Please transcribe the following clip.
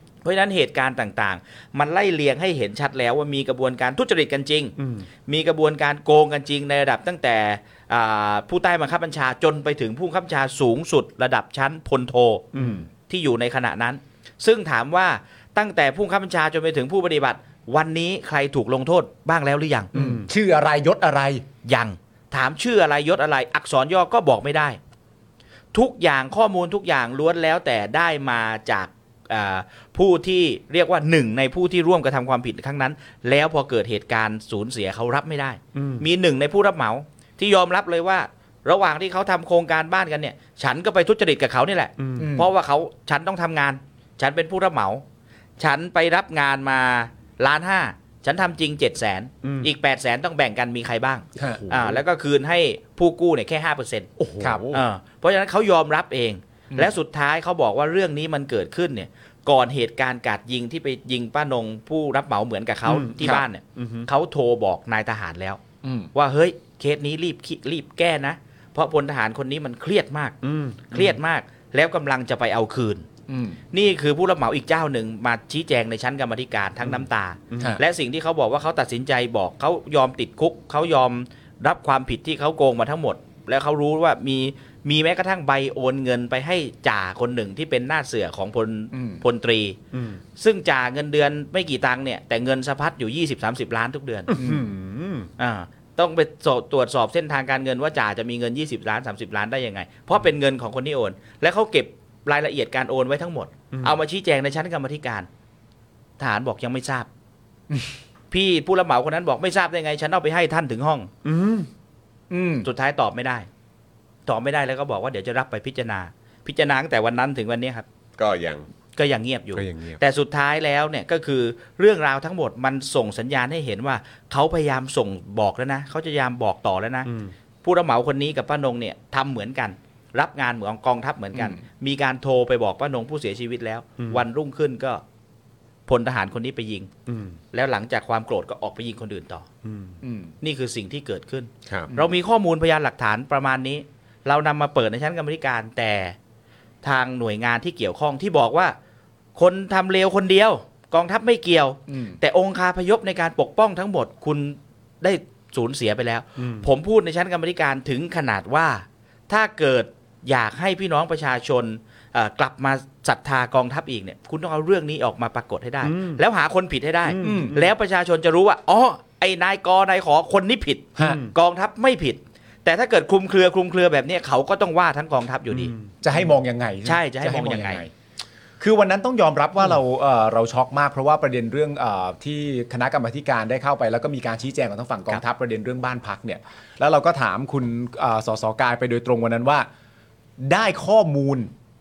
เพราะฉะนั้นเหตุการณ์ต่างๆ มันไล่เลียงให้เห็นชัดแล้วว่ามีกระบวนการทุจริตกันจริง มีกระบวนการโกงกันจริงในระดับตั้งแต่อ่าผู้ใต้บังคับบัญชาจนไปถึงผู้บังคับบัญชาสูงสุด ระดับชั้นพลโทที่อยู่ในขณะนั้น ซึ่งถามว่าตั้งแต่ผู้บังคับบัญชาจนไปถึงผู้ปฏิบัติ วันนี้ใครถูกลงโทษบ้างแล้วหรือยัง ชื่ออะไรยศอะไร ยังถามชื่ออะไรยศอะไร อักษรย่อก็บอกไม่ได้ ทุกอย่างข้อมูลทุกอย่างล้วนแล้วแต่ได้มาจากเอ่อผู้ที่เรียกว่าหนึ่งในผู้ที่ร่วมกระทำความผิดครั้งนั้น แล้วพอเกิดเหตุการณ์สูญเสียเขารับไม่ได้ มีหนึ่งในผู้รับเหมา ที่ยอมรับเลยว่า ระหว่างที่เขาทำโครงการบ้านกันเนี่ย ฉันก็ไปทุจริตกับเขานี่แหละ อืม เพราะว่าเขาฉันต้องทำงาน ฉันเป็นผู้รับเหมา ฉันไปรับงานมาล้านห้าฉันทำจริงเจ็ดแสนอีกแปดแสนต้องแบ่งกันมีใครบ้าง อ่าแล้วก็คืนให้ผู้กู้เนี่ยแค่ห้าเปอร์เซ็นต์ โอ้โห ครับ เพราะฉะนั้นเขายอมรับเอง และสุดท้ายเขาบอกว่าเรื่องนี้มันเกิดขึ้นเนี่ย ก่อนเหตุการณ์กราดยิงที่ไปยิงป้านงผู้รับเหมาเหมือนกับเขา อืม ที่ ครับ บ้านเนี่ยเขาโทรบอกนายทหารแล้ว ว่าเฮ้ยเคสนี้รีบคิดรีบแก้นะ เพราะพลทหารคนนี้มันเครียดมาก อืม เครียดมากแล้วกำลังจะไปเอาคืน นี่คือผู้รับเหมาอีกเจ้าหนึ่งมาชี้แจงในชั้นกรรมาธิการทั้งน้ำตา ฮะ และสิ่งที่เขาบอกว่าเขาตัดสินใจบอกเขายอมติดคุก เขายอมรับความผิดที่เขาโกงมาทั้งหมด แล้วเขารู้ว่ามีมีแม้กระทั่งใบโอนเงินไปให้จ่าคนหนึ่งที่เป็นหน้าเสือของพล อืม พลตรี ซึ่งจ่าเงินเดือนไม่กี่ตังค์เนี่ยแต่เงินสะพัดอยู่ 20-30 ล้านทุกเดือนอ่าต้องไปสอบตรวจสอบเส้นทางการเงินว่าจ่าจะมีเงิน 20 ล้าน 30 ล้านได้ยังไง เพราะเป็นเงินของคนที่โอน และเขาเก็บรายละเอียดการโอนไว้ทั้งหมด เอามาชี้แจงในชั้นกรรมาธิการทหารบอกยังไม่ทราบ พี่ผู้รับเหมาคนนั้นบอกไม่ทราบได้ไง ฉันเอาไปให้ท่านถึงห้อง สุดท้ายตอบไม่ได้ ตอบไม่ได้แล้วก็บอกว่าเดี๋ยวจะรับไปพิจารณา พิจารณาตั้งแต่วันนั้นถึงวันนี้ครับ ก็ยัง ก็ยังเงียบอยู่ ก็ยังเงียบ แต่สุดท้ายแล้วเนี่ยก็คือเรื่องราวทั้งหมดมันส่งสัญญาณให้เห็นว่า เขาพยายามส่งบอกแล้วนะเขาจะพยายามบอกต่อแล้วนะ ผู้รับเหมาคนนี้กับป้านงเนี่ยทำเหมือนกัน รับงานเหมือนกองทัพเหมือนกัน อืม มีการโทรไปบอกป้านงผู้เสียชีวิตแล้ว วันรุ่งขึ้นก็พลทหารคนนี้ไปยิง อืม แล้วหลังจากความโกรธก็ออกไปยิงคนอื่นต่อ นี่คือสิ่งที่เกิดขึ้น ครับ เรามีข้อมูลพยานหลักฐานประมาณนี้ เรานำมาเปิดในชั้นกรรมธิการแต่ทางหน่วยงานที่เกี่ยวข้องที่บอกว่า คนทำเลวคนเดียว กองทัพไม่เกี่ยว แต่องค์คาพยพในการปกป้องทั้งหมดคุณได้สูญเสียไปแล้ว ผมพูดในชั้นกรรมธิการถึงขนาดว่า ถ้าเกิดอยากให้พี่น้องประชาชนเอ่อกลับมาศรัทธากองทัพอีกเนี่ย คุณต้องเอาเรื่องนี้ออกมาปรากฏให้ได้ อืม แล้วหาคนผิดให้ได้ อืม แล้วประชาชนจะรู้ว่าอ๋อไอ้นายกนายขอคนนี้ผิด ฮะ กองทัพไม่ผิด แต่ถ้าเกิดคลุมเครือคลุมเครือแบบเนี้ยเขาก็ต้องว่าทั้งกองทัพอยู่ดี จะให้มองยังไง ใช่จะให้มองยังไง คือวันนั้นต้องยอมรับว่าเราเอ่อเราช็อกมาก เพราะว่าประเด็นเรื่องเออที่คณะกรรมาธิการได้เข้าไป แล้วก็มีการชี้แจงของทั้งฝั่งกองทัพประเด็นเรื่องบ้านพักเนี่ยแล้วเราก็ถามคุณเอ่อสสกายไปโดยตรงวันนั้นว่า ได้ข้อมูล